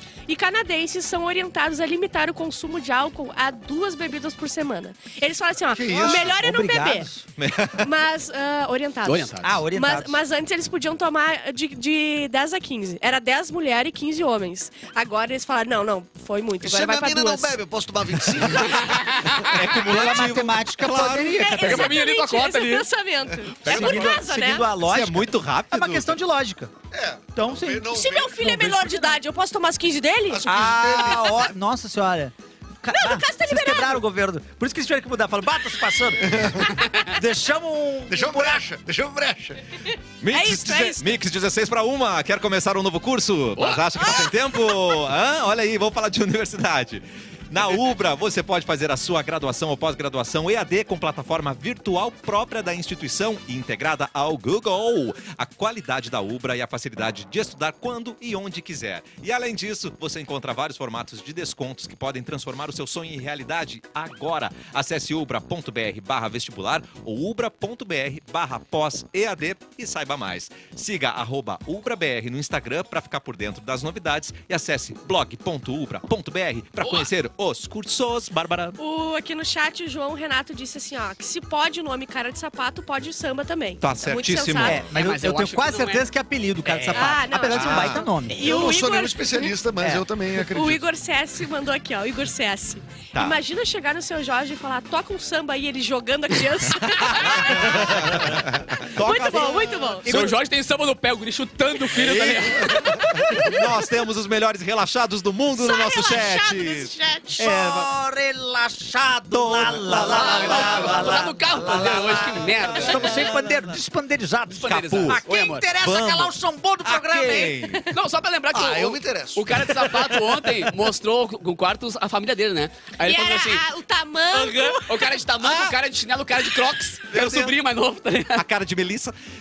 e canadenses são orientados a limitar o consumo de álcool a duas bebidas por semana. Eles falam assim, ó, melhor é não beber. Obrigados. Mas, ah, orientados. Orientado. Ah, Mas, orientados. mas antes eles podiam tomar de, de 10 a 15. Era 10 mulheres e 15 homens. Agora eles falaram, não, não, foi muito, Se agora a vai minha pra mina não duas. bebe, eu posso tomar 25? é Pela matemática, poderia. É, Pega pra mim ali, tua exatamente cota Esse ali. é o pensamento. É por Seguindo- casa, né? Seguindo a lógica. Isso é muito rápido. É uma questão de lógica. É. Então, sim. Não Se vem. meu filho é menor de idade, eu posso tomar os 15 dele? Mas o Ah, ó, nossa senhora. Ca- ah, Não, no caso tá vocês liberado. quebraram o governo. Por isso que eles tiveram que mudar. Falaram, bata se passando. Deixamos um... Deixamos brecha, deixamos brecha. Mix, É isso, é deze- isso. Mix 16 para uma. Quer começar um novo curso? Mas acha que tá sem tempo? Hã? Olha aí, vamos falar de universidade. Na Ubra, você pode fazer a sua graduação ou pós-graduação EAD com plataforma virtual própria da instituição e integrada ao Google. A qualidade da Ubra e a facilidade de estudar quando e onde quiser. E além disso, você encontra vários formatos de descontos que podem transformar o seu sonho em realidade agora. Acesse ubra.br barra vestibular ou ubra.br barra pós-EAD e saiba mais. Siga arroba ubrabr no Instagram para ficar por dentro das novidades e acesse blog.ubra.br para conhecer os cursos, Bárbara. O, aqui no chat, o João Renato disse assim, ó, que se pode o nome cara de sapato, pode o samba também. Tá É muito certíssimo. sensato. É, mas, É, mas eu, eu eu tenho acho que quase não é. certeza que é apelido, cara de sapato. Ah, não, Apesar de ser um ah. baita nome. E eu o não sou Igor, nenhum especialista, mas É. eu também acredito. o Igor CS mandou aqui, ó, o Igor CS. Tá. Imagina chegar no seu Jorge e falar, toca um samba e ele jogando a criança. muito bom, muito bom. Seu Jorge tem samba no pé, o guri chutando o filho da Nós temos os melhores relaxados do mundo no nosso relaxado chat. nesse chat. Só relaxado. É, Lá, lá, lá, lá, lá, lá, lá. Tá no carro, pandeiro, hoje, que merda. Estamos sem pandeiro, despandeirizados, Despandeirizados. Capu. A quem Oi, amor. interessa Vamos. calar o sambô do A quem? Não, só pra lembrar que Ah, o, eu me interesso. o cara de sapato ontem mostrou com quartos a família dele, né? Aí E ele falou era assim... a- o tamanho. "Aham." O cara de tamanho, Ah. o cara de chinelo, o cara de crocs. Meu Deus. sobrinho mais novo, tá ligado? a cara de Melissa.